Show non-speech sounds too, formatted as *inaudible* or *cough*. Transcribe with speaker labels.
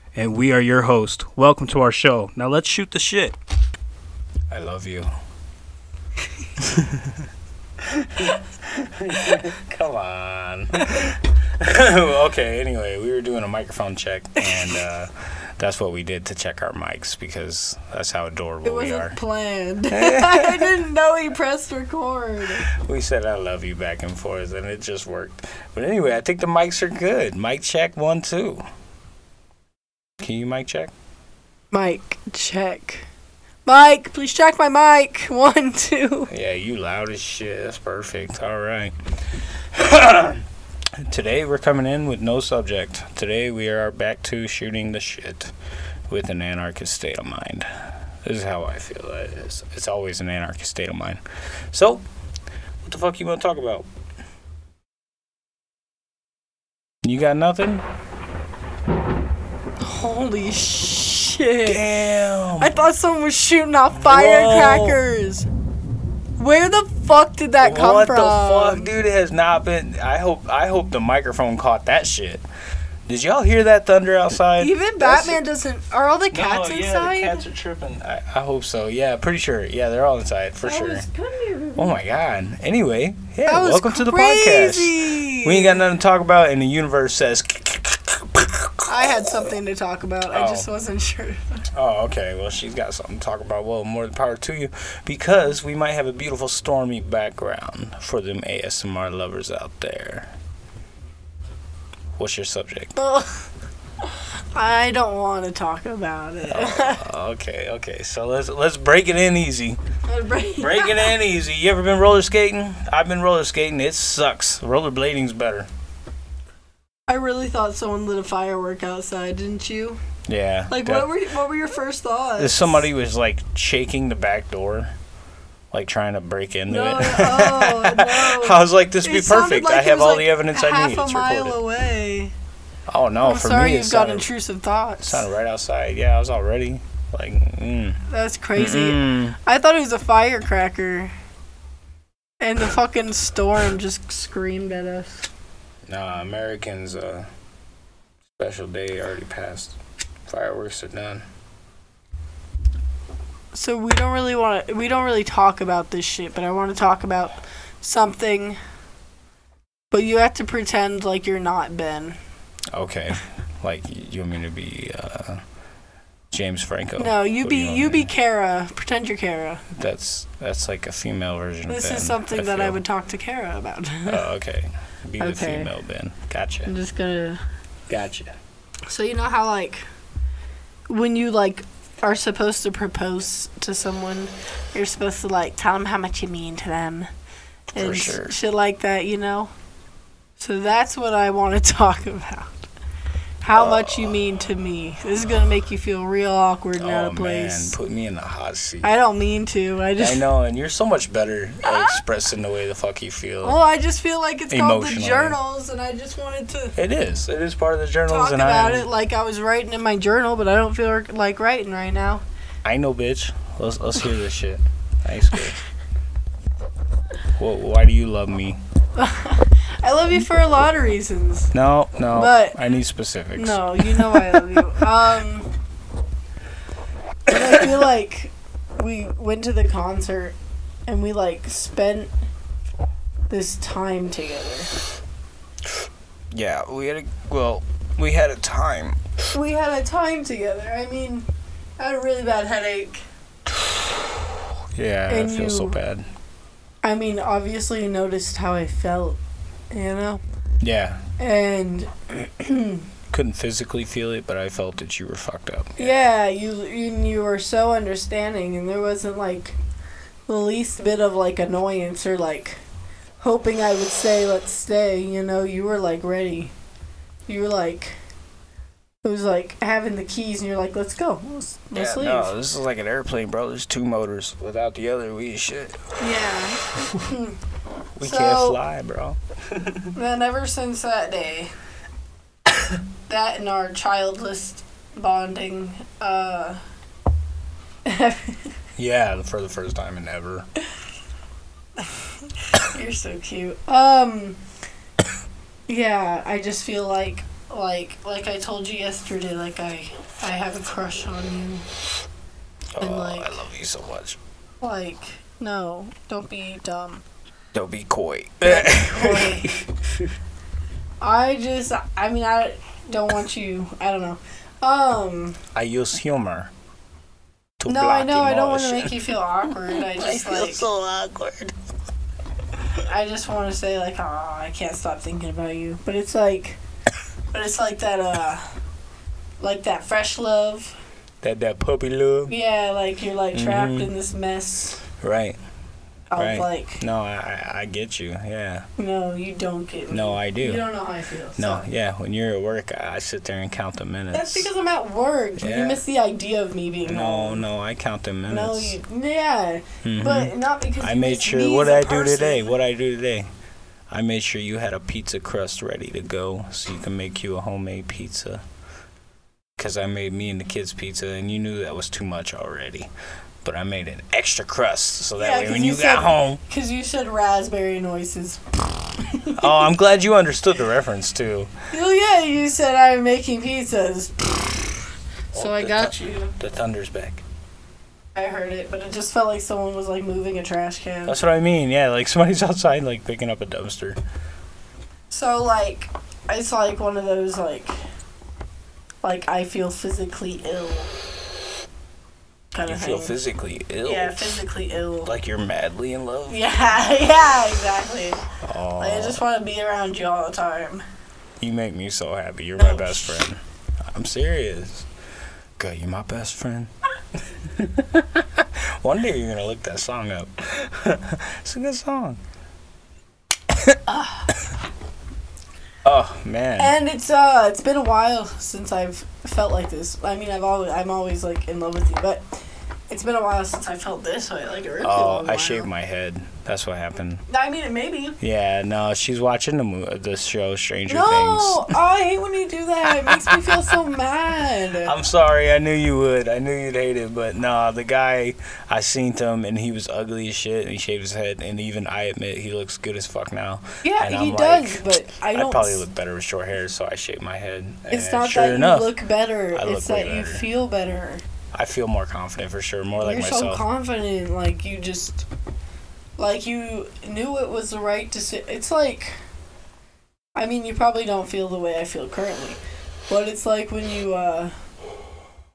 Speaker 1: and we are your host. Welcome to our show. Now let's shoot the shit. I love you. Come on. *laughs* okay, anyway, we were doing a microphone check, and uh, that's what we did to check our mics because that's how adorable
Speaker 2: It
Speaker 1: we
Speaker 2: wasn't
Speaker 1: are.
Speaker 2: *laughs* planned. I didn't know he pressed record.
Speaker 1: We said I love you back and forth, and it just worked. But anyway, I think the mics are good. Mic check one, two. Can you mic check?
Speaker 2: Mike, check. Mike, please check my mic. One, two.
Speaker 1: Yeah, you loud as shit. That's perfect. All right. *coughs* Today we're coming in with no subject. Today we are back to shooting the shit with an anarchist state of mind. This is how I feel. Uh, It's, it's always an anarchist state of mind. So, what the fuck you want to talk about? You got nothing?
Speaker 2: Holy shit.
Speaker 1: Damn.
Speaker 2: I thought someone was shooting off firecrackers. Where the fuck did that come
Speaker 1: what
Speaker 2: from?
Speaker 1: the fuck, dude? It has not been. I hope. I hope the microphone caught that shit. Did y'all hear that thunder outside?
Speaker 2: Even
Speaker 1: That's-
Speaker 2: Batman doesn't. Are all the
Speaker 1: No,
Speaker 2: cats
Speaker 1: yeah,
Speaker 2: inside?
Speaker 1: The cats are tripping. I, I hope so. Yeah, pretty sure. Yeah, they're all inside for
Speaker 2: that
Speaker 1: sure.
Speaker 2: was, that
Speaker 1: oh my god. Anyway, yeah,
Speaker 2: was
Speaker 1: welcome to the podcast.
Speaker 2: crazy.
Speaker 1: We ain't got nothing to talk about, and the universe says. *laughs*
Speaker 2: I had something to talk about. I
Speaker 1: Oh.
Speaker 2: just wasn't sure.
Speaker 1: Oh, okay. Well, she's got something to talk about. Well, more power to you, because we might have a beautiful stormy background for them ASMR lovers out there. What's your subject?
Speaker 2: *laughs* I don't want to talk about it.
Speaker 1: okay, okay. So let's let's break it in easy.
Speaker 2: *laughs* Break-
Speaker 1: Break it in easy. You ever been roller skating? I've been roller skating. It sucks. Rollerblading's better.
Speaker 2: *laughs* I really thought someone lit a firework outside, didn't you?
Speaker 1: Yeah.
Speaker 2: Like,
Speaker 1: that-
Speaker 2: what were what were your first thoughts?
Speaker 1: If somebody was like shaking the back door, like trying to break into it.
Speaker 2: No, oh, no.
Speaker 1: *laughs* I was like, this
Speaker 2: It
Speaker 1: would be
Speaker 2: sounded
Speaker 1: perfect.
Speaker 2: like
Speaker 1: I
Speaker 2: it
Speaker 1: have
Speaker 2: was,
Speaker 1: all
Speaker 2: like,
Speaker 1: the evidence I
Speaker 2: half
Speaker 1: need.
Speaker 2: a
Speaker 1: It's
Speaker 2: mile
Speaker 1: recorded.
Speaker 2: away.
Speaker 1: Oh no,
Speaker 2: I'm
Speaker 1: for
Speaker 2: sorry
Speaker 1: me it
Speaker 2: you've got
Speaker 1: sounded,
Speaker 2: intrusive
Speaker 1: it
Speaker 2: thoughts.
Speaker 1: sounded right outside. Yeah, I was already like, mm.
Speaker 2: That's crazy.
Speaker 1: Mm.
Speaker 2: I thought it was a firecracker, and the fucking storm just screamed at us.
Speaker 1: Nah, Americans' uh, special day already passed. Fireworks are done.
Speaker 2: So we don't really want to. We don't really talk about this shit, but I want to talk about something. But you have to pretend like you're not Ben.
Speaker 1: Okay, like y- you want me to be uh, James Franco?
Speaker 2: No, you
Speaker 1: Who
Speaker 2: be
Speaker 1: do want
Speaker 2: you
Speaker 1: me
Speaker 2: be Kara. Pretend you're Kara.
Speaker 1: to- That's that's like a female version.
Speaker 2: This
Speaker 1: of Ben,
Speaker 2: is something that I
Speaker 1: feel.
Speaker 2: would talk to Kara about.
Speaker 1: Oh, okay. Be the
Speaker 2: Okay.
Speaker 1: female Ben.
Speaker 2: I'm
Speaker 1: Gotcha.
Speaker 2: just gonna.
Speaker 1: Gotcha.
Speaker 2: So you know how like when you like are supposed to propose to someone, you're supposed to like tell them how much you mean to them and
Speaker 1: For
Speaker 2: sh-
Speaker 1: sure.
Speaker 2: shit like that, you know. So that's what I want to *laughs* talk about.
Speaker 1: Oh.
Speaker 2: How much you mean to me. This is gonna make you feel real awkward and out
Speaker 1: Oh
Speaker 2: of
Speaker 1: man,
Speaker 2: place.
Speaker 1: put me in the hot seat.
Speaker 2: I don't mean to. I
Speaker 1: I
Speaker 2: just.
Speaker 1: know, and you're so much better at expressing the way the fuck you feel.
Speaker 2: Well, I just feel like it's called the
Speaker 1: Emotionally.
Speaker 2: journals, and I just wanted to
Speaker 1: It is. It is part of the journals,
Speaker 2: talk
Speaker 1: and
Speaker 2: about
Speaker 1: I.
Speaker 2: it like I was writing in my journal, but I don't feel like writing right now.
Speaker 1: I know, bitch. Let's let's hear this shit. Thanks,
Speaker 2: *laughs*
Speaker 1: good. Whoa, why do you love me?
Speaker 2: I love you for a lot of reasons.
Speaker 1: No, no.
Speaker 2: But-
Speaker 1: I need specifics.
Speaker 2: No, you know I love you. Um, but I feel like we went to the concert and we like spent this time together.
Speaker 1: Yeah, we had a well, we had a time.
Speaker 2: We had a time together. I mean, I had a really bad headache.
Speaker 1: Yeah,
Speaker 2: And
Speaker 1: I feel so
Speaker 2: you-
Speaker 1: bad.
Speaker 2: I mean, obviously you noticed how I felt, you know,
Speaker 1: Yeah,
Speaker 2: and
Speaker 1: couldn't physically feel it, but I felt that you were fucked up.
Speaker 2: Yeah, you you you were so understanding, and there wasn't like the least bit of like annoyance or like hoping I would say let's stay. You know, you were like ready. You were like, it was like having the keys, and you're like, let's go, let's, let's leave. *laughs*
Speaker 1: no, this is like an airplane, bro. There's two motors. Without the other, we shit.
Speaker 2: Yeah.
Speaker 1: We
Speaker 2: So-
Speaker 1: can't fly, bro.
Speaker 2: Then ever since that day, *coughs* that and our childless bonding, uh, *laughs*
Speaker 1: Yeah, for the first time in ever.
Speaker 2: You're so cute. Um Yeah, I just feel like like like I told you yesterday, like I I have a crush on you.
Speaker 1: Oh,
Speaker 2: And, like-
Speaker 1: I love you so much.
Speaker 2: Like, no, don't be dumb.
Speaker 1: Don't be *laughs* coy.
Speaker 2: Boy. I just I mean I don't want you I don't know. Um
Speaker 1: I use humor to
Speaker 2: no,
Speaker 1: block
Speaker 2: I know I don't want to
Speaker 1: emotion.
Speaker 2: make you feel
Speaker 1: *laughs*
Speaker 2: awkward. I just like
Speaker 1: awkward.
Speaker 2: I just want to say like, oh, I can't stop thinking about you. But it's like, but it's like that, uh, like that fresh love.
Speaker 1: *laughs* That that puppy love.
Speaker 2: Yeah, like you're like trapped
Speaker 1: Mhm.
Speaker 2: in this mess
Speaker 1: Right.
Speaker 2: of
Speaker 1: Right.
Speaker 2: like,
Speaker 1: No, I I- I get you. Yeah.
Speaker 2: no, you don't get me.
Speaker 1: No, I do.
Speaker 2: you don't know how I feel.
Speaker 1: No,
Speaker 2: so.
Speaker 1: yeah. When you're at work, I, I sit there and count the minutes.
Speaker 2: that's because I'm at work.
Speaker 1: Yeah.
Speaker 2: You miss the idea of me being
Speaker 1: no,
Speaker 2: home.
Speaker 1: no, I count the
Speaker 2: No,
Speaker 1: minutes.
Speaker 2: you, yeah,
Speaker 1: Mhm.
Speaker 2: but not because
Speaker 1: I
Speaker 2: you
Speaker 1: made
Speaker 2: miss
Speaker 1: sure.
Speaker 2: me
Speaker 1: What
Speaker 2: as a
Speaker 1: I do
Speaker 2: person.
Speaker 1: today? What I do today? I made sure you had a pizza crust ready to go, so you can make you a homemade pizza. Cause I made me and the kids pizza, and you knew that was too much already. But I made an extra crust, so that
Speaker 2: Yeah,
Speaker 1: way
Speaker 2: 'cause
Speaker 1: when
Speaker 2: you
Speaker 1: you got
Speaker 2: said- *laughs*
Speaker 1: home,
Speaker 2: Because you said raspberry noises.
Speaker 1: oh, I'm glad you understood the reference too.
Speaker 2: Oh yeah, you said I'm making pizzas. so I got you.
Speaker 1: The thunder's back.
Speaker 2: I heard it, but it just felt like someone was like moving a trash can.
Speaker 1: That's what I mean. Yeah, like somebody's *laughs* outside, like picking up a dumpster.
Speaker 2: So like, it's like one of those like, like I feel physically ill. Kind
Speaker 1: You
Speaker 2: of
Speaker 1: feel
Speaker 2: thing.
Speaker 1: physically ill.
Speaker 2: Uh-huh. yeah, physically ill. *laughs*
Speaker 1: Like you're madly in love.
Speaker 2: yeah, yeah, exactly.
Speaker 1: Oh,
Speaker 2: Like, I just want to be around you all the time.
Speaker 1: you make me so happy. You're my
Speaker 2: No.
Speaker 1: best friend. I'm serious. God, you're my best
Speaker 2: *laughs*
Speaker 1: friend. One day you're gonna look that song up. *laughs* it's a good
Speaker 2: *coughs*
Speaker 1: song. oh man.
Speaker 2: And it's uh, it's been a while since I've felt like this. I mean, I've always, I'm always like in love with you, but it's been a while since I felt this way. Like a really
Speaker 1: Oh,
Speaker 2: long
Speaker 1: I
Speaker 2: while.
Speaker 1: shaved my head. That's what happened.
Speaker 2: I mean, it maybe.
Speaker 1: Yeah, no, she's watching the mo- the show Stranger Things.
Speaker 2: No, I hate when you do that. It makes me
Speaker 1: *laughs*
Speaker 2: feel so mad.
Speaker 1: I'm sorry. I knew you would. I knew you'd hate it, but nah. The guy, I seen him, and he was ugly as shit, and he shaved his head, and even I admit he looks good as fuck now.
Speaker 2: yeah,
Speaker 1: and
Speaker 2: he
Speaker 1: I'm like,
Speaker 2: does, but I
Speaker 1: I
Speaker 2: don't.
Speaker 1: would probably look better with short hair, so I shaved my head.
Speaker 2: it's
Speaker 1: and
Speaker 2: not
Speaker 1: sure
Speaker 2: that
Speaker 1: enough,
Speaker 2: you look better.
Speaker 1: I look
Speaker 2: it's
Speaker 1: way
Speaker 2: that you
Speaker 1: better.
Speaker 2: feel better.
Speaker 1: I feel more confident for sure, more like
Speaker 2: You're so
Speaker 1: myself.
Speaker 2: confident. Like you just, like you knew it was the right decision. It's like, I mean, you probably don't feel the way I feel currently, but it's like when you, uh